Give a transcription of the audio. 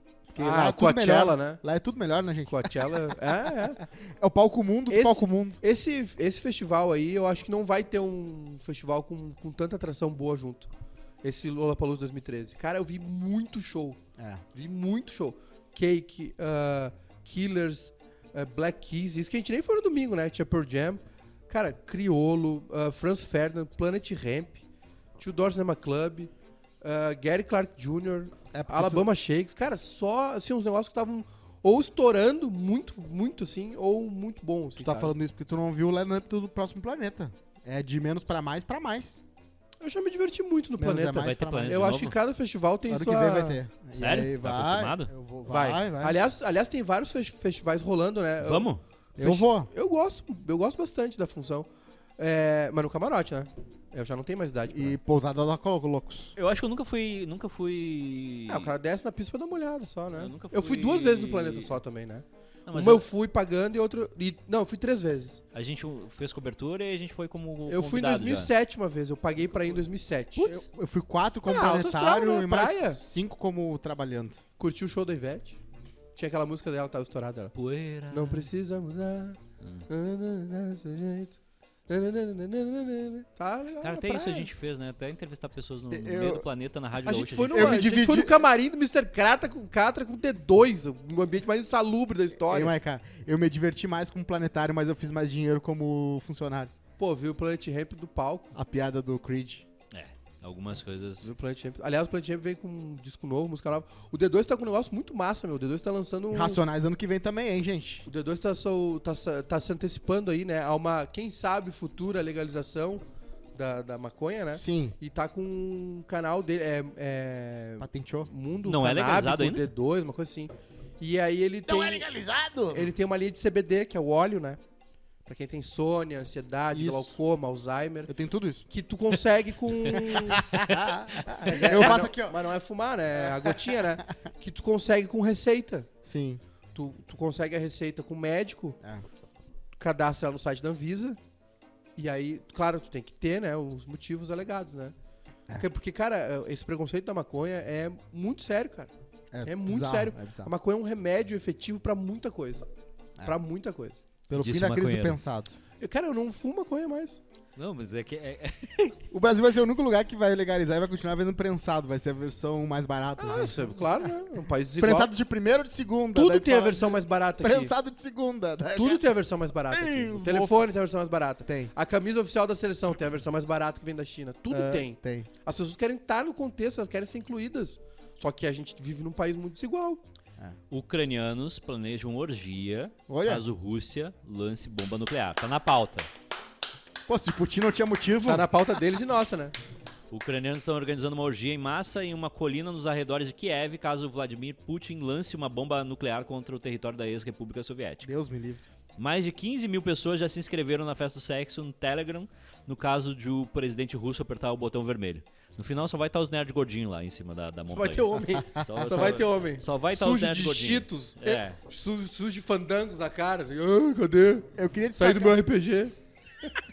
Porque ah, é tudo Coachella, melhor. né? Lá é tudo melhor, né, gente? Coachella. é, é. É o palco mundo do Esse- palco mundo. Esse, esse festival aí, eu acho que não vai ter um festival com, com tanta atração boa junto. Esse Lollapalooza 2013. Cara, eu vi muito show. É. Vi muito show. Cake, ah, Killers, ah, Black Keys. Isso que a gente nem foi no domingo, né? Tinha Pearl Jam. Cara, Criolo, ah, Franz Ferdinand, Planet Ramp, Two Door Cinema Club, ah, Gary Clark Jr., É, porque Alabama Shakes. Cara, só assim, uns negócios que estavam ou estourando muito, muito assim, ou muito bons. Tu, tu tá sabe? falando isso porque tu não viu o lineup do próximo planeta. É de menos pra mais pra mais. Eu já me diverti muito no Menos é planeta. mais Vai ter pra mais. planeta. Eu de acho novo? que cada festival tem Ano sua... que vem vai ter. E Sério? aí Tá vai, confirmado? Eu vou, Vai. vai, vai. Aliás, aliás, tem vários fes- festivais rolando, né? Eu- Vamos? eu vou. Eu gosto, eu gosto bastante da função. É, mas no camarote, né? Eu já não tenho mais idade. pra- E pousada lá coloco loucos. Eu acho que eu nunca fui... Nunca fui... Ah, o cara desce na pista pra dar uma olhada só, né? Eu Eu, nunca fui fui- duas vezes no Planeta Só também, né? Não, Uma mas eu... eu- fui pagando e outra. e- não, eu fui três vezes. A gente fez cobertura e a gente foi como Eu fui em convidado já. 2007 uma vez, eu paguei pra ir em 2007. Eu Eu fui quatro como Ah, alto astral, planetário né? e mais Praia. cinco como trabalhando. curti o show da Ivete. Tinha aquela música dela, tava estourada. Ela. Poeira. Não precisa mudar. andar desse jeito. Nananana. Tá legal. Cara, na até isso a praia. gente fez, né? Até entrevistar pessoas no, no Eu- meio do planeta, na rádio A da Gaúcha, gente, foi no, Eu me a gente foi dividi- no camarim do Mr. Catra com, Catra com T2, o ambiente mais insalubre da Ei, história. Maica, eu me diverti mais como planetário, mas eu fiz mais dinheiro como funcionário. Pô, viu o Planet Ramp do palco. A piada do Creed. É, Algumas coisas... Viu o Planet Ramp. Aliás, o Planet Ramp vem com um disco novo, música nova. O D2 tá com um negócio muito massa, meu. O D2 tá lançando um. Racionais ano que vem também, hein, gente? O D2 tá, só- tá sa- tá se antecipando aí, né? A uma, quem sabe, futura legalização da, da maconha, né? Sim. E tá com um canal dele. É, é, Patenteou. Mundo Não é legalizado Canábico, ainda? D2, uma coisa assim. E aí ele tem. é legalizado! Ele tem uma linha de CBD, que é o óleo, né? Pra quem tem insônia, ansiedade, Isso. glaucoma, Alzheimer. Eu tenho tudo isso. Que tu consegue com. Mas é- Eu mas faço não- aqui, ó. Mas não é fumar, né? É a gotinha, né? Que tu consegue com receita. Sim. Tu, tu consegue a receita com o médico, É. cadastra ela no site da Anvisa. E aí, claro, tu tem que ter, né? Os motivos alegados, né? É. Porque, porque, cara, esse preconceito da maconha é muito sério, cara. É muito bizarro, sério. É A bizarro. maconha é um remédio efetivo pra muita coisa. Pra muita coisa. Pelo Disse fim da o crise do maconheiro. pensado. Eu, cara, eu não fumo maconha mais. Não, mas é que. é- é- O Brasil vai ser o único lugar que vai legalizar e vai continuar vendo prensado. Vai ser a versão mais barata. né? Ah, isso é claro, né? É Um país desigual. prensado de primeiro ou de segunda? Tudo Daí tem a fala versão mais barata de- aqui. Prensado de segunda. né? Daí- Tudo né, tem a versão mais barata Tem aqui. os O telefone tem a versão mais barata. Tem. A camisa oficial da seleção tem a versão mais barata que vem da China. Tudo Ah, É, tem. Tem. As pessoas querem estar no contexto, elas querem ser incluídas. Só que a gente vive num país muito desigual. Ucranianos planejam orgia Olha. caso Rússia lance bomba nuclear. Tá na pauta. Pô, se Putin não tinha motivo. Tá na pauta deles e nossa, né? Ucranianos estão organizando uma orgia em massa em uma colina nos arredores de Kiev caso Vladimir Putin lance uma bomba nuclear contra o território da ex-república soviética. Deus me livre. Mais de 15 mil pessoas já se inscreveram na festa do sexo no Telegram, no caso de o presidente russo apertar o botão vermelho. No final só vai estar os nerds gordinhos lá em cima da, da Só montanha. vai ter homem. Só, vai ter homem. Só vai tá estar os Sujo nerds de gordinhos. cheetos. É. Su- Sujo de fandangos na cara. Assim, ah, cadê? Eu queria destacar... Saí do meu RPG.